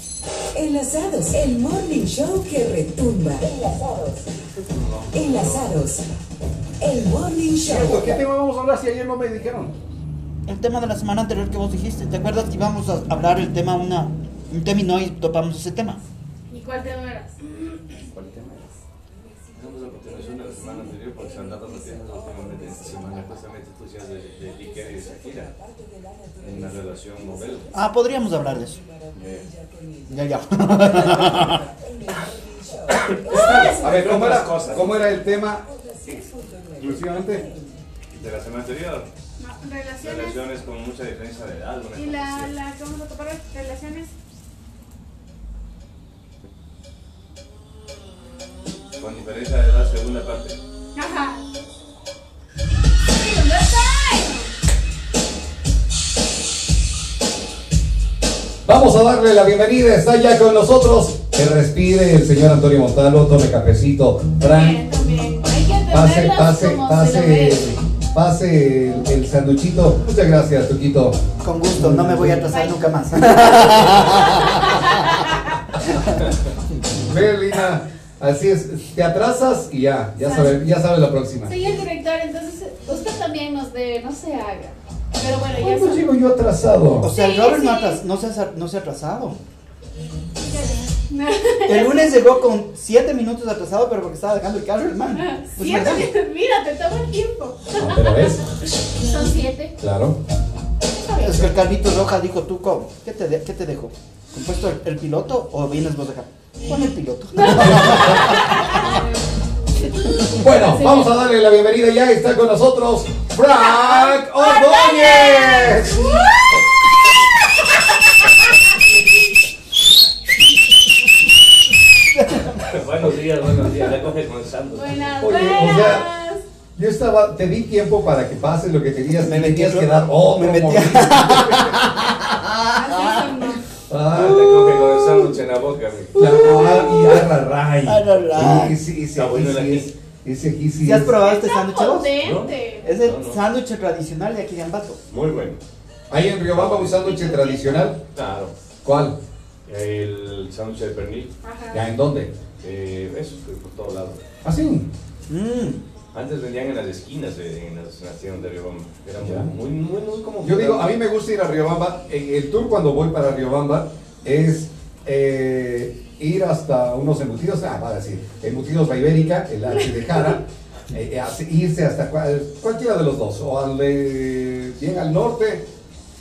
Enlazados, el morning show que retumba. Enlazados, el morning show. ¿Qué tema vamos a hablar si ayer no me dijeron? El tema de la semana anterior que vos dijiste, ¿te acuerdas que íbamos a hablar el tema una un tema y no y topamos ese tema? ¿Y cuál te eras? Vamos a continuación de la Pues semana anterior porque se han dado noticias últimamente de esta semana, justamente tú decías de, de Piqué y de Shakira, en una relación Eh, novela. Ah, podríamos hablar de eso. Ya, ya. A ver, ¿cómo era, Otras cosas. ¿cómo era el tema? Exclusivamente. De la semana anterior, No, relaciones. relaciones con mucha diferencia de edad. una ¿Y la, cosa la que vamos a topar hoy? Relaciones. así. Con diferencia de edad, segunda parte. Ajá. Vamos a darle la bienvenida, está ya con nosotros. Que respire el señor Antonio Montalvo, tome cafecito. Bien, Fran, también. Hay que pase, atenderlas pase, como se lo pase, merecen. pase el, el sanduchito. Muchas gracias, Tuquito. Con gusto, no me voy a atrasar nunca más. Ve, Lina, así es, te atrasas y ya, ya sabes, ya sabes la próxima. Soy el director, entonces usted también nos debe, no se haga. Pero bueno, ya ¿Cómo sabes. llego yo O atrasado? sea, el Sí, Robert no, sí. atras- no se ha, no se ha atrasado. El lunes llegó con 7 minutos atrasado, pero porque estaba dejando el carro, hermano. Pues, ¿verdad? Siete, mira, te toma el tiempo. No, pero ves, Son siete. claro. Está bien. Es que el Carlito Roja dijo, ¿tú cómo? ¿Qué te, de- qué te dejo? ¿Compuesto el, el piloto o vienes vos acá? Pon el piloto. Bueno, vamos a darle la bienvenida ya. Está con nosotros Frank Ordóñez. buenos días, buenos días, ya coges con Santos. Buenas, Oye, o buenas. sea, Yo estaba, te di tiempo para que pases lo que tenías. Me tenías que dar me otro metí- momento. Así son, ¿no? Ah, Ah, te coges con el sándwich en la boca, mi. la cual y arraray. Arraray. Sí, sí, ese Está aquí bueno el sí ají. es. Ese aquí sí ¿Sí has es. probado este Está sándwich? vos? potente. Es el No, no. sándwich tradicional de aquí de Ambato. Muy bueno. Ahí en Riobamba un sándwich tradicional. Claro. ¿Cuál? El sándwich de pernil, ¿Ya Ajá. en dónde? eh, eso, por todos lados. Así. Mmm. Antes vendían en las esquinas, de, en, las, en las tiendas de Riobamba. Era muy, Ya. muy, muy, muy como. Yo digo, a mí me gusta ir a Riobamba. En el tour cuando voy para Riobamba es eh, ir hasta unos embutidos, ah, va a decir, embutidos La Ibérica, el H de Jara, eh, eh, hace- irse hasta cual- cualquiera de los dos, o al de- bien al norte,